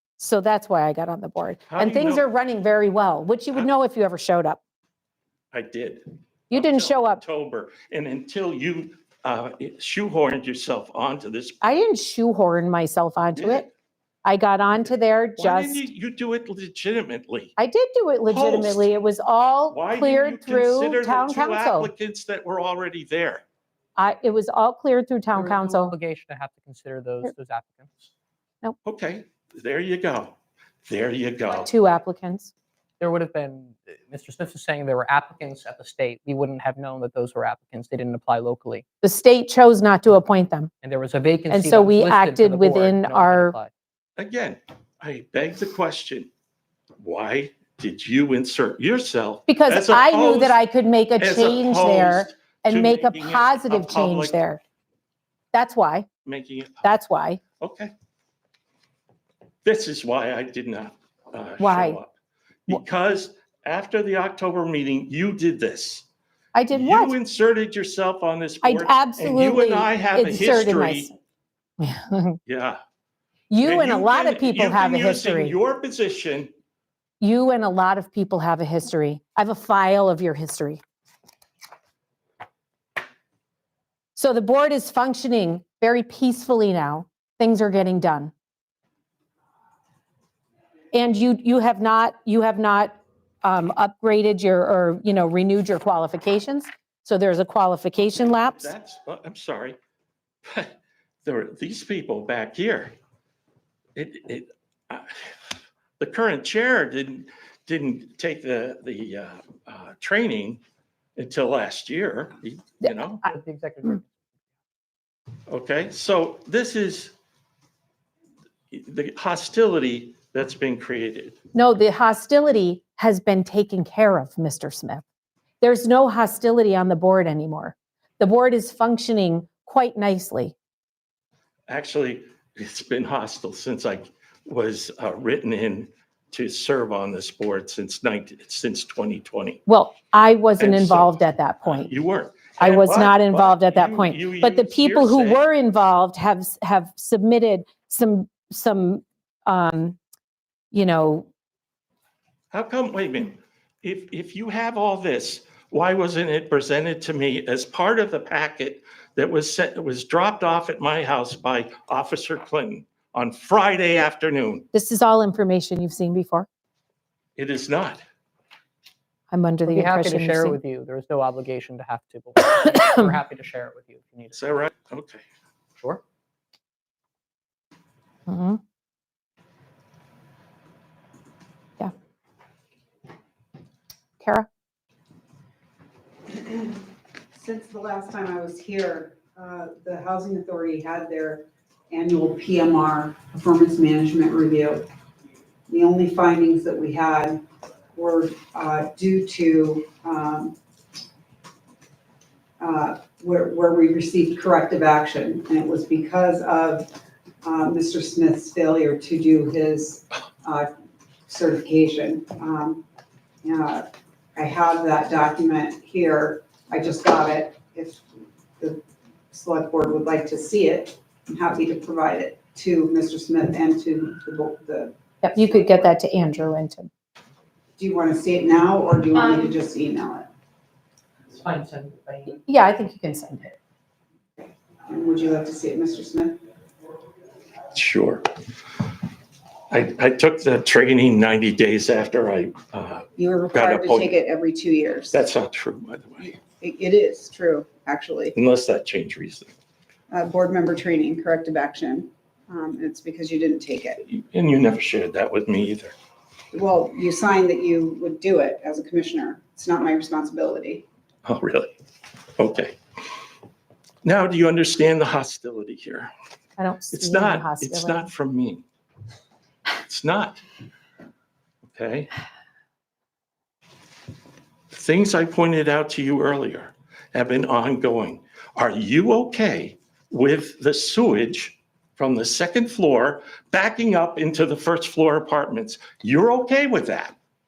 So that's why I got on the board. How do And you things know- are running very well, which you would How- know if you ever showed up. I did. You didn't until show up. October. And until you uh, shoehorned yourself onto this. I didn't shoehorn myself onto Yeah. it. I got onto there Why didn't just, you, you do it legitimately? I did do it legitimately. It was all Why didn't you cleared consider through the town two council. applicants that were already there? I, it was all cleared through town There is no council. Obligation to have to consider those, those applicants. Okay, there you go. There you go. Two applicants. There would have been, Mr. Smith is saying there were applicants at the state. We wouldn't have known that those were applicants. They didn't apply locally. The state chose not to appoint them. And there was a vacancy. so that was we listed for acted the board, within no one had our- applied. Again, I beg the question, why did you insert yourself? Because As I knew that opposed- I could make a as change there opposed to and make a making it a positive change public- there. That's why, Making it, public? that's why. okay. This is why I did not uh, show Why? up. Wh- Because after the October meeting, you did this. I did what? You inserted yourself on this I board. absolutely And you and I have a inserted history. myself. Yeah. You and a lot can- of people you've have a been using history. Your position, You and a lot of people have a history. I have a file of your history. So the board is functioning very peacefully now. Things are getting done. And you, you have not, you have not um, upgraded your, or, you know, renewed your qualifications. So there's a qualification lapse. that's, uh, I'm sorry. There are these people back here. It, it, I- the current chair didn't, didn't take the, the uh, uh, training until last year, you you know? uh, But The mm, executive director Okay, so this is the hostility that's been created. No, the hostility has been taken care of, Mr. Smith. There's no hostility on the board anymore. The board is functioning quite nicely. Actually, it's been hostile since I was uh, written in to serve on this board since 19, since 2020. Well, I wasn't And so- involved at that point. You weren't. I was But- not but involved at that you- you point. But the used people who hearsay. were involved have, s- have submitted some, some, um, you know, How come, wait a minute, if, if you have all this, why wasn't it presented to me as part of the packet that was sent, that was dropped off at my house by Officer Clinton on Friday afternoon? this is all information you've seen before. It is not. I'm under We'd the be happy impression to you've share it seen. with you. There is no obligation to have to. but We're happy to share it with you if you need Is it. that right? Okay. Sure. Mhm. Yeah. Kara? Since the last time I was here, uh, the Housing Authority had their annual PMR, Performance Management Review. The only findings that we had were uh, due to um, uh, where where we received corrective action, and it was because of uh, Mr. Smith's failure to do his uh, certification. Um, yeah, I have that document here. I just got it. If the select board would like to see it, I'm happy to provide it to Mr. Smith and to the, bo- the, Yep, you could get that to Andrew and to, do you want to see it now or do you want me to just email it? It's fine, send it by email. yeah, I think you can send it. And would you like to see it, Mr. Smith? Sure. I, I took the training 90 days after I, uh, You Got are required it, to hold- take it every two years. that's not true, by the way, It it is true, actually. unless that changed recently. Uh, board member training, corrective action. Um, it's because you didn't take it. And you never shared that with me either. Well, you signed that you would do it as a commissioner. It's not my responsibility. Oh, really? Okay. Now, do you understand the hostility here? I don't see It's any not, it's hostility. not from me. It's not. Okay? Things I pointed out to you earlier have been ongoing. Are you okay with the sewage from the second floor backing up into the first floor apartments? You're okay with that?